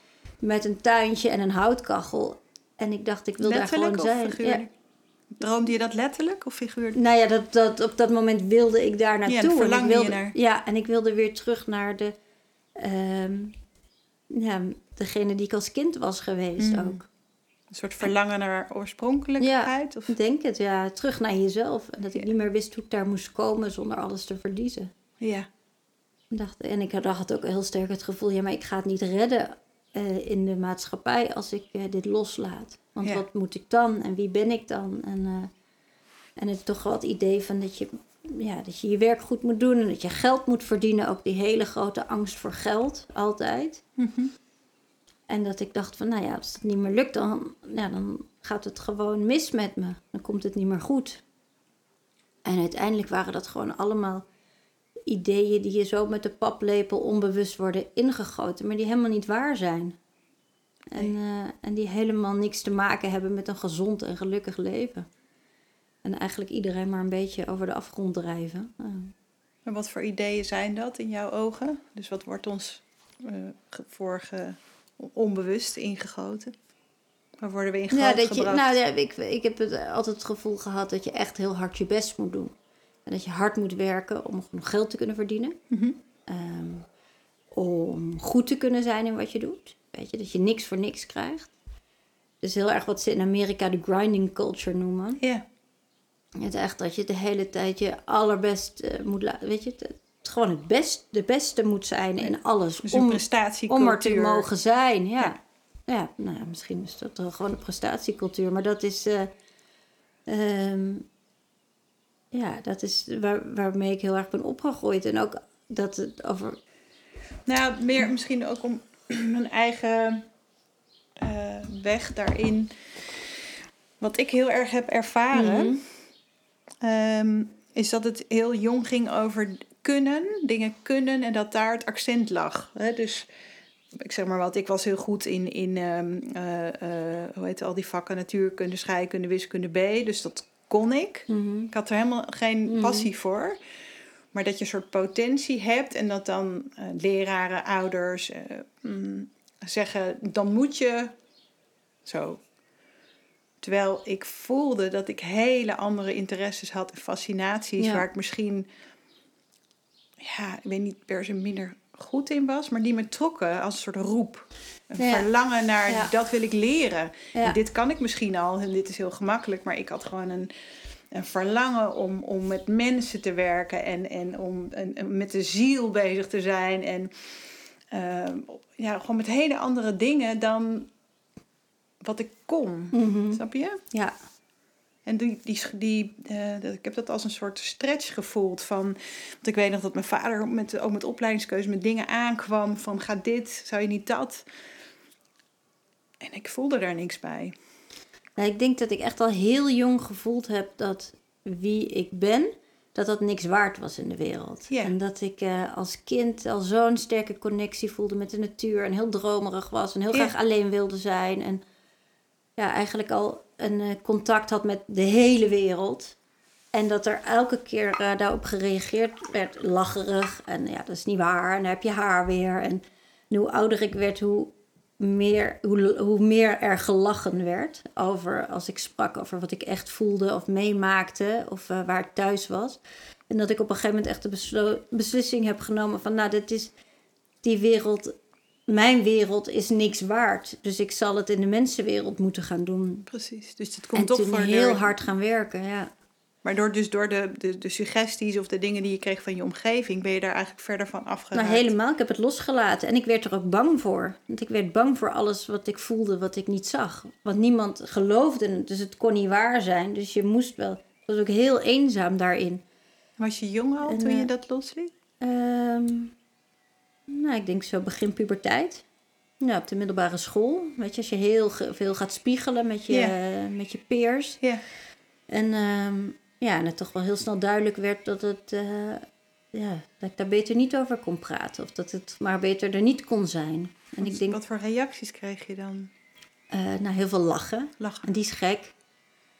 met een tuintje en een houtkachel. En ik dacht, ik wil daar gewoon zijn. Ja. Droomde je dat letterlijk of figuurlijk? Nou ja, dat, dat, op dat moment wilde ik daar naartoe. dan en ik wilde. Ja, en ik wilde weer terug naar de, ehm, ja, degene die ik als kind was geweest Mm. ook. Een soort verlangen naar oorspronkelijkheid? Of? Ik denk het, ja. Terug naar jezelf. En dat ik Ja. niet meer wist hoe ik daar moest komen zonder alles te verliezen. Ja. Dacht, en ik had ook heel sterk het gevoel, ja, maar ik ga het niet redden eh, in de maatschappij als ik eh, dit loslaat. Want Ja. wat moet ik dan en wie ben ik dan? En, eh, en het toch wel het idee van dat je, ja, dat je je werk goed moet doen en dat je geld moet verdienen. Ook die hele grote angst voor geld, altijd. Mhm. En dat ik dacht van, nou ja, als het niet meer lukt, dan, ja, dan gaat het gewoon mis met me. Dan komt het niet meer goed. En uiteindelijk waren dat gewoon allemaal ideeën die je zo met de paplepel onbewust worden ingegoten, maar die helemaal niet waar zijn. En, eh, en die helemaal niks te maken hebben met een gezond en gelukkig leven. En eigenlijk iedereen maar een beetje over de afgrond drijven. En wat voor ideeën zijn dat in jouw ogen? Dus wat wordt ons eh, ge- voor ge- onbewust ingegoten? Waar worden we in Ja, dat je, nou ja, ik, ik heb het altijd het gevoel gehad dat je echt heel hard je best moet doen. En dat je hard moet werken om genoeg geld te kunnen verdienen. Mhm. Ehm, om goed te kunnen zijn in wat je doet. Weet je, dat je niks voor niks krijgt. Dus heel erg wat ze in Amerika de grinding culture noemen. Ja. Het is echt dat je de hele tijd je allerbest eh, moet laten. Weet je, het, het gewoon het best, de beste moet zijn in alles. Dus om, prestatiecultuur. om er te mogen zijn, ja. Ja. Ja, nou misschien is dat gewoon een prestatiecultuur. Maar dat is... eh, ehm, ja, dat is waar, waarmee ik heel erg ben opgegroeid. En ook dat het over... Nou, meer misschien ook om mijn eigen eh, weg daarin. Wat ik heel erg heb ervaren, Mhm. Ehm, is dat het heel jong ging over kunnen, dingen kunnen en dat daar het accent lag. Hè? Dus ik zeg maar wat, ik was heel goed in, in ehm, eh, eh, hoe heet het, al die vakken, natuurkunde, scheikunde, wiskunde B. Dus dat kon ik. Mhm. Ik had er helemaal geen Mhm. passie voor. Maar dat je een soort potentie hebt en dat dan eh, leraren, ouders mm, zeggen, dan moet je zo. Terwijl ik voelde dat ik hele andere interesses had en fascinaties Ja. waar ik misschien, ja, ik weet niet per se minder goed in was, maar die me trokken als een soort roep. Een Ja. verlangen naar Ja. dat wil ik leren. En dit kan ik misschien al en dit is heel gemakkelijk, maar ik had gewoon een, een verlangen om, om met mensen te werken en, en om en, met de ziel bezig te zijn. En ehm, ja, gewoon met hele andere dingen dan wat ik kon. Mhm. Snap je? Ja, En die, die, die, eh, dat- ik heb dat als een soort stretch gevoeld van. Want ik weet nog dat mijn vader met, ook met opleidingskeuze met dingen aankwam van ga dit, zou je niet dat. En ik voelde daar niks bij. Nou, ik denk dat ik echt al heel jong gevoeld heb dat wie ik ben, dat dat niks waard was in de wereld. En dat ik eh, als kind al zo'n sterke connectie voelde met de natuur en heel dromerig was en heel graag alleen wilde zijn. En ja, eigenlijk al een eh, contact had met de hele wereld. En dat er elke keer eh, daarop gereageerd werd, lacherig. En ja, dat is niet waar. En dan heb je haar weer. En, hoe ouder ik werd, hoe meer, hoe, hoe meer er gelachen werd. Over als ik sprak over wat ik echt voelde of meemaakte. Of eh, waar ik thuis was. En dat ik op een gegeven moment echt de beslissing heb genomen van... Nou, dit is die wereld... Mijn wereld is niks waard. Dus ik zal het in de mensenwereld moeten gaan doen. Precies. Dus het En komt toch toen voor heel hard gaan werken, ja. Maar door, dus door de, de, de suggesties of de dingen die je kreeg van je omgeving, ben je daar eigenlijk verder van afgeraakt. Nou, helemaal. Ik heb het losgelaten. En ik werd er ook bang voor. Want ik werd bang voor alles wat ik voelde, wat ik niet zag. Want niemand geloofde het. Dus het kon niet waar zijn. Dus je moest wel. Het was ook heel eenzaam daarin. Was je jong al En, toen je eh, dat losliet? Ehm, nou, ik denk zo begin puberteit. Ja, op de middelbare school. Weet je, als je heel veel gaat spiegelen met je, met je peers. Ja. En ehm, ja, en het toch wel heel snel duidelijk werd dat, het, eh, ja, dat ik daar beter niet over kon praten. Of dat het maar beter er niet kon zijn. En ik denk, Wat voor reacties kreeg je dan? eh nou, heel veel lachen. Lachen. En die is gek.